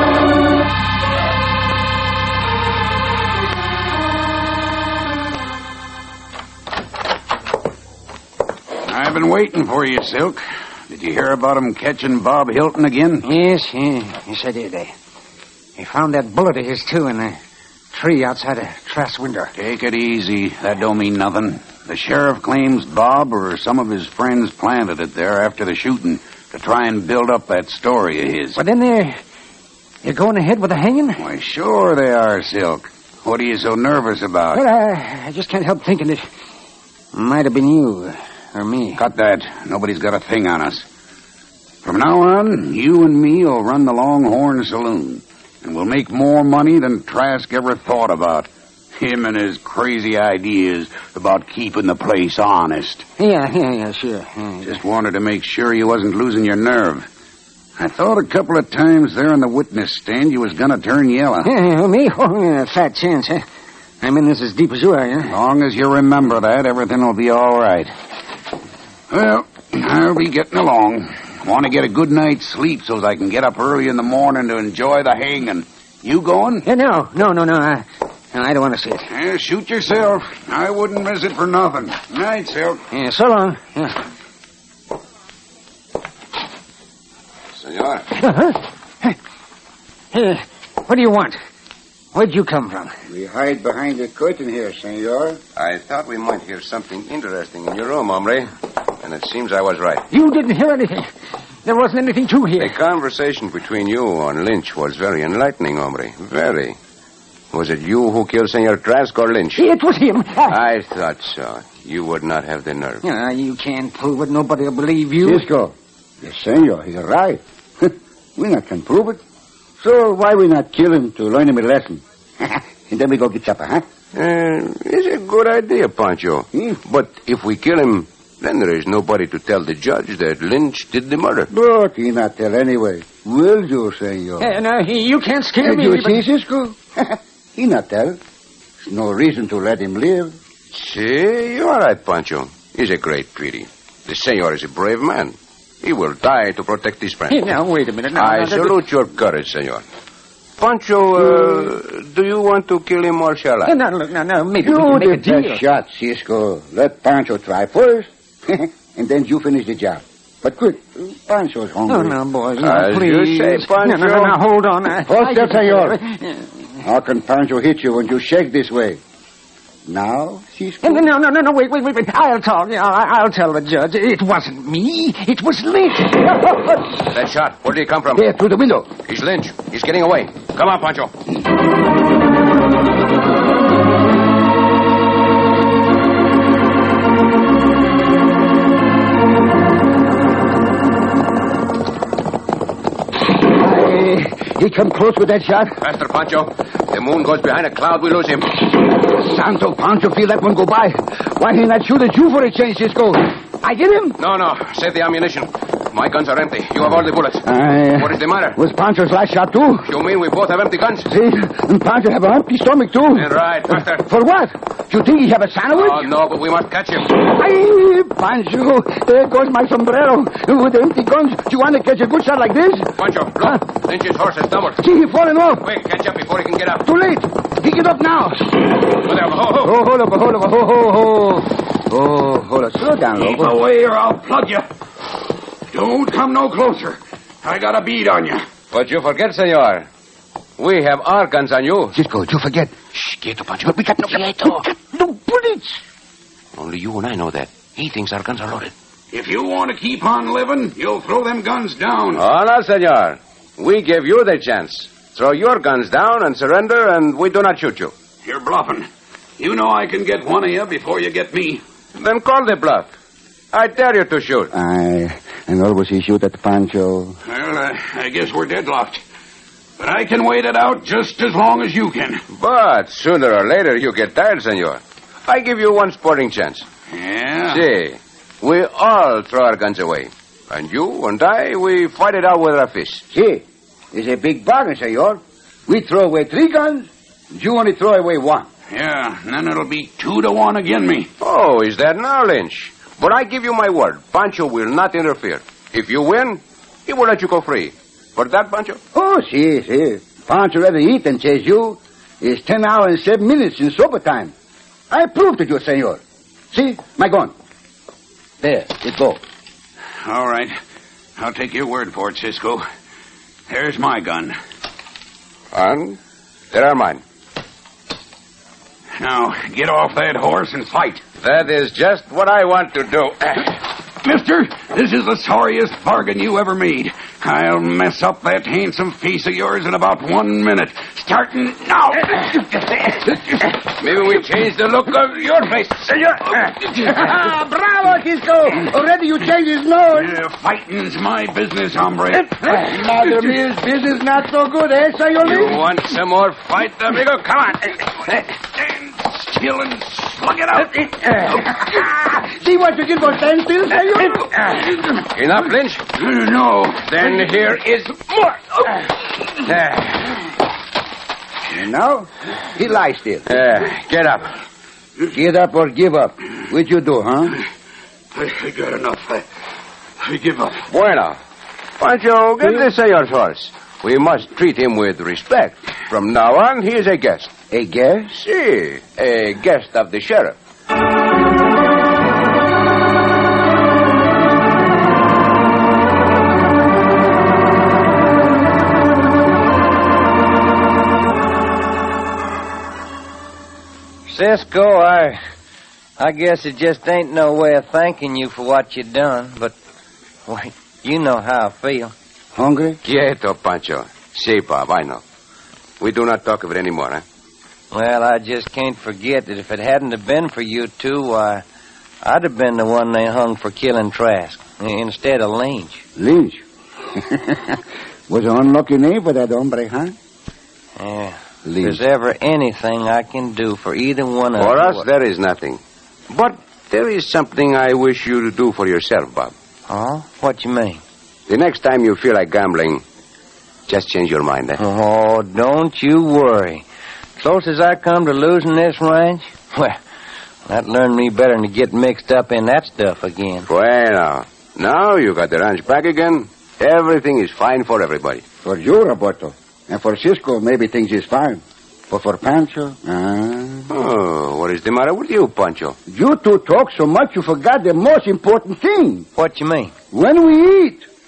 I've been waiting for you, Silk. Did you hear about 'em catching Bob Hilton again? Yes, yeah, yes, I did. I, I eh? found that bullet of his, too, in the tree outside a trash window. Take it easy. That don't mean nothing. The sheriff claims Bob or some of his friends planted it there after the shooting to try and build up that story of his. But then they're, they're going ahead with the hanging? Why, sure they are, Silk. What are you so nervous about? Well, I, I just can't help thinking that Might have been you or me. Cut that. Nobody's got a thing on us. From now on, you and me will run the Longhorn Saloon, and we'll make more money than Trask ever thought about. Him and his crazy ideas about keeping the place honest. Yeah, yeah, yeah, sure. Yeah, yeah. Just wanted to make sure you wasn't losing your nerve. I thought a couple of times there on the witness stand you was gonna turn yellow. Yeah, yeah, me? Oh, yeah, fat chance, huh? I'm in this as deep as you are, yeah? long as you remember that, everything will be all right. Well, I'll be getting along. Want to get a good night's sleep so that I can get up early in the morning to enjoy the hanging. You going? Yeah, no, no, no, no. I, no, I don't want to see it. Eh, shoot yourself. I wouldn't miss it for nothing. Night, Silk. Yeah, so long. Yeah. Senor, Uh-huh. Hey. Hey, what do you want? Where'd you come from? We hide behind the curtain here, senor. I thought we might hear something interesting in your room, hombre. And it seems I was right. You didn't hear anything. There wasn't anything to The hear. conversation between you and Lynch was very enlightening, hombre. Very. Was it you who killed Senor Trask or Lynch? It was him. I... I thought so. You would not have the nerve. You know, Ah, you can't prove it. Nobody will believe you. Cisco. Yes, senor, you're right. we not can prove it. So why we not kill him to learn him a lesson? and then we go get supper, huh? Uh, it's a good idea, Pancho. Hmm? But if we kill him, then there is nobody to tell the judge that Lynch did the murder. But he not tell anyway. Will you, senor? Uh, no, you can't scare Did me. you but- see, Cisco? he not tell. There's no reason to let him live. See, you are right, Pancho. He's a great pity. The senor is a brave man. He will die to protect his friend. Hey, now, wait a minute. Now, I now, that- salute your courage, senor. Pancho, uh, do you want to kill him or shall No, I? no, look, no, no. Maybe we You can make a did deal. that shot, Cisco. Let Pancho try first, and then you finish the job. But quick, Pancho's hungry. No, Oh, no, boys. No, As please. you say, no, no, no, Pancho. no, hold on. I, Hold I still, can- senor. How can Pancho hit you when you shake this way? Now, Cisco. No, no, no, no, no, wait, wait, wait, wait. I'll talk. Yeah, I- I'll tell the judge. It wasn't me. It was Lynch. That shot, where did he come from? There, through the window. Hmm. He's Lynch. He's getting away. Come on, Pancho. Hey, he come close with that shot. Faster, Pancho. The moon goes behind a cloud, we lose him. Santo Pancho feel that one go by. Why he not shoot at you for a change, Cisco? I get him. No, no. Save the ammunition. My guns are empty. You have all the bullets. Aye. What is the matter? Was Pancho's last shot too? You mean we both have empty guns? See, and Pancho have an empty stomach too. Then Right, faster. For what? You think he have a sandwich? Oh, no, but we must catch him. Ay, Pancho, there goes my sombrero. With empty guns, do you want to catch a good shot like this? Pancho, look. Lynch's horse has stumbled. See, he falling off. Quick, catch up before he can get up. Too late. Pick it up now. Go there, ho, ho. Oh, hold up, hold up, ho, ho, ho. Oh, hold up. Slow down, Keep Lobo. away or I'll plug you. Don't come no closer. I got a bead on you. But you forget, senor. We have our guns on you. Cisco, you forget. Shh, quieto, Pancho. We got no, we got no bullets. Only you and I know that. He thinks our guns are loaded. If you want to keep on living, you'll throw them guns down. Oh, no, senor. We give you the chance. Throw your guns down and surrender, and we do not shoot you. You're bluffing. You know I can get one of you before you get me. Then call the bluff. I dare you to shoot. Aye, and always he shoot at Pancho. Well, uh, I guess we're deadlocked. But I can wait it out just as long as you can. But sooner or later you get tired, senor. I give you one sporting chance. Yeah. See, we all throw our guns away. And you and I, we fight it out with our fists. See, it's a big bargain, senor. We throw away three guns. You only throw away one. Yeah, and then it'll be two to one again me. Oh, is that now, Lynch? But I give you my word, Pancho will not interfere. If you win, he will let you go free. For that, Pancho? Oh, see, see. Pancho rather eat than chase you. It's ten hours and seven minutes in supper time. I proved it, you, senor. See, my gun. There, it go. All right. I'll take your word for it, Cisco. There's my gun. And there are mine. Now, get off that horse and fight. That is just what I want to do. Mister, this is the sorriest bargain you ever made. I'll mess up that handsome face of yours in about one minute. starting now. Maybe we change the look of your face, senor. Ah, bravo, Cisco! Already you changed his nose. Eh, Uh, fighting's my business, hombre. Mother mia's business not so good, eh, You Sayoli? want some more fight, amigo? Come on. Stand still and slug it out. Eh, See what you get for standing still, Sayoli? Eh, Enough, Lynch? No. Then here is more. Oh. There. No, he lies still. There. Uh, Get up. Get up or give up. Which you do, huh? I got enough. I, I give up. Bueno. Pancho, get this señor first. We must treat him with respect. From now on, he is a guest. A guess? Si, a guest of the sheriff. Cisco, I I guess it just ain't no way of thanking you for what you done, but wait, you know how I feel. Hungry? Quieto, Pancho. Si, Bob, I know. We do not talk of it anymore, eh? Well, I just can't forget that if it hadn't have been for you two, why I'd have been the one they hung for killing Trask i- instead of Lynch. Lynch. Was an unlucky name for that hombre, huh? Yeah. If Lynch. there's ever anything I can do for either one of For you, us, there is nothing. But there is something I wish you to do for yourself, Bob. Huh? Oh, What you mean? The next time you feel like gambling, just change your mind, eh? Oh, don't you worry. Close as I come to losing this ranch, well, that learned me better than to get mixed up in that stuff again. Bueno. Now you got the ranch back again. Everything is fine for everybody. For you, Roberto. And for Cisco, maybe things is fine. But for Pancho, ah. Oh, what is the matter with you, Pancho? You two talk so much you forgot the most important thing. What you mean? When we eat.